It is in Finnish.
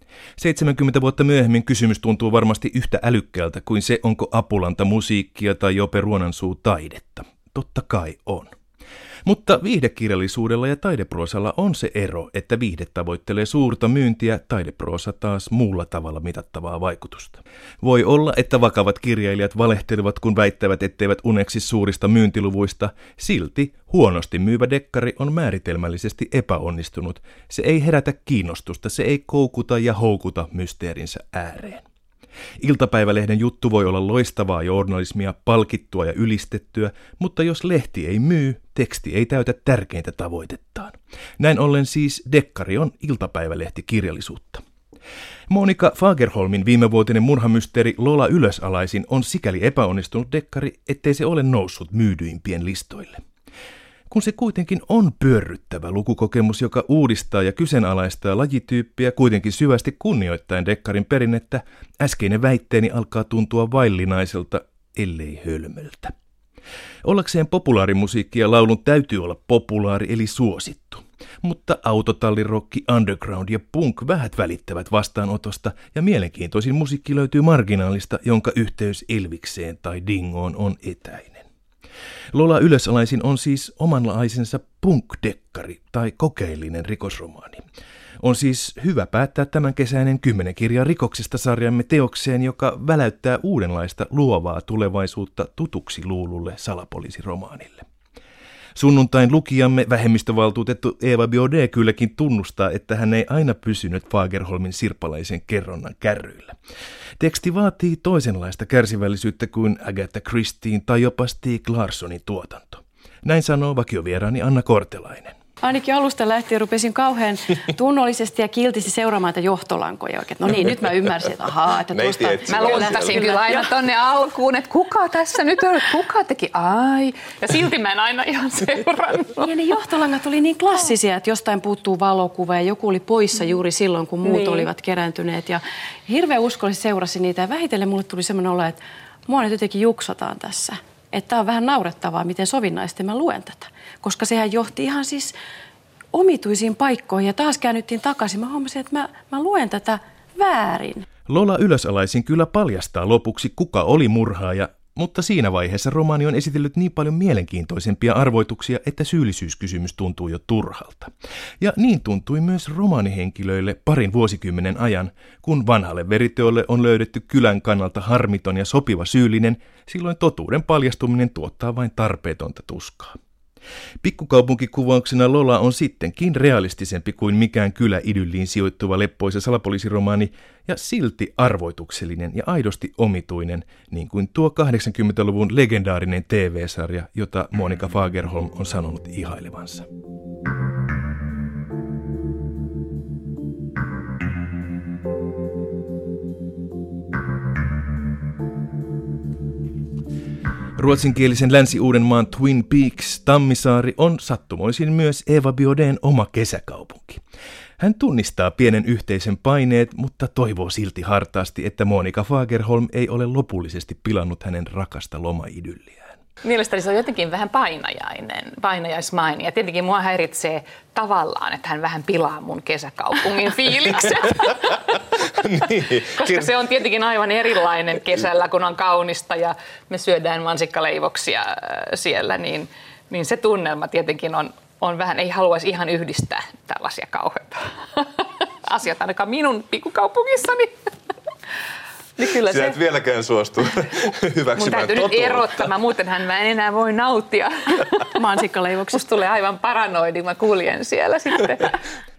70 vuotta myöhemmin kysymys tuntuu varmasti yhtä älykkäältä kuin se, onko apulanta musiikkia tai jope ruonansuu taidetta. Totta kai on. Mutta viihdekirjallisuudella ja taideproosalla on se ero, että viihde tavoittelee suurta myyntiä, taideproosa taas muulla tavalla mitattavaa vaikutusta. Voi olla, että vakavat kirjailijat valehtelevat, kun väittävät, etteivät uneksi suurista myyntiluvuista, silti huonosti myyvä dekkari on määritelmällisesti epäonnistunut. Se ei herätä kiinnostusta, se ei koukuta ja houkuta mysteerinsä ääreen. Iltapäivälehden juttu voi olla loistavaa journalismia, palkittua ja ylistettyä, mutta jos lehti ei myy, teksti ei täytä tärkeintä tavoitettaan. Näin ollen siis Dekkari on iltapäivälehti kirjallisuutta. Monika Fagerholmin viimevuotinen murhamysteeri Lola ylösalaisin on sikäli epäonnistunut dekkari, ettei se ole noussut myydyimpien listoille kun se kuitenkin on pyörryttävä lukukokemus, joka uudistaa ja kyseenalaistaa lajityyppiä kuitenkin syvästi kunnioittaen dekkarin perinnettä, äskeinen väitteeni alkaa tuntua vaillinaiselta, ellei hölmöltä. Ollakseen populaarimusiikki ja laulun täytyy olla populaari eli suosittu. Mutta autotallirokki, underground ja punk vähät välittävät vastaanotosta ja mielenkiintoisin musiikki löytyy marginaalista, jonka yhteys Elvikseen tai Dingoon on etäinen. Lola Ylösalaisin on siis omanlaisensa punkdekkari tai kokeellinen rikosromaani. On siis hyvä päättää tämän kesäinen kymmenen kirjaa rikoksista sarjamme teokseen, joka väläyttää uudenlaista luovaa tulevaisuutta tutuksi luululle salapoliisiromaanille. Sunnuntain lukijamme vähemmistövaltuutettu Eva Biode kylläkin tunnustaa, että hän ei aina pysynyt Fagerholmin sirpalaisen kerronnan kärryillä. Teksti vaatii toisenlaista kärsivällisyyttä kuin Agatha Christiein tai jopa Stieg Larssonin tuotanto. Näin sanoo vakiovieraani Anna Kortelainen ainakin alusta lähtien rupesin kauhean tunnollisesti ja kiltisti seuraamaan tätä johtolankoja oikein. No niin, nyt mä ymmärsin, että ahaa, että tuosta... Mä luottasin kyllä aina tonne alkuun, että kuka tässä nyt on, kuka teki, ai. Ja silti mä en aina ihan seurannut. Ja ne johtolangat oli niin klassisia, että jostain puuttuu valokuva ja joku oli poissa juuri silloin, kun muut niin. olivat kerääntyneet. Ja hirveän uskollisesti seurasin niitä ja vähitellen mulle tuli semmoinen olo, että mua nyt jotenkin juksataan tässä että on vähän naurettavaa, miten sovinnaisesti mä luen tätä. Koska sehän johti ihan siis omituisiin paikkoihin ja taas käännyttiin takaisin. Mä huomasin, että mä, mä luen tätä väärin. Lola ylösalaisin kyllä paljastaa lopuksi, kuka oli murhaaja mutta siinä vaiheessa romaani on esitellyt niin paljon mielenkiintoisempia arvoituksia, että syyllisyyskysymys tuntuu jo turhalta. Ja niin tuntui myös romaanihenkilöille parin vuosikymmenen ajan, kun vanhalle veriteolle on löydetty kylän kannalta harmiton ja sopiva syyllinen, silloin totuuden paljastuminen tuottaa vain tarpeetonta tuskaa. Pikkukaupunkikuvauksena Lola on sittenkin realistisempi kuin mikään kylä idylliin sijoittuva leppoisa salapoliisiromaani ja silti arvoituksellinen ja aidosti omituinen, niin kuin tuo 80-luvun legendaarinen TV-sarja, jota Monika Fagerholm on sanonut ihailevansa. Ruotsinkielisen Länsi-Uudenmaan Twin Peaks Tammisaari on sattumoisin myös Eva Bioden oma kesäkaupunki. Hän tunnistaa pienen yhteisön paineet, mutta toivoo silti hartaasti, että Monika Fagerholm ei ole lopullisesti pilannut hänen rakasta lomaidylliä. Mielestäni se on jotenkin vähän painajainen, painajaismainen. Ja tietenkin mua häiritsee tavallaan, että hän vähän pilaa mun kesäkaupungin fiilikset. niin. Koska se on tietenkin aivan erilainen kesällä, kun on kaunista ja me syödään mansikkaleivoksia äh, siellä. Niin, niin se tunnelma tietenkin on, on vähän, ei haluaisi ihan yhdistää tällaisia kauheita asioita ainakaan minun pikkukaupungissani. Niin kyllä Sinä se... et vieläkään suostu hyväksymään Mun täytyy nyt erottaa, muutenhan mä en enää voi nauttia mansikkaleivoksesta. tulee aivan paranoidi, mä kuljen siellä sitten.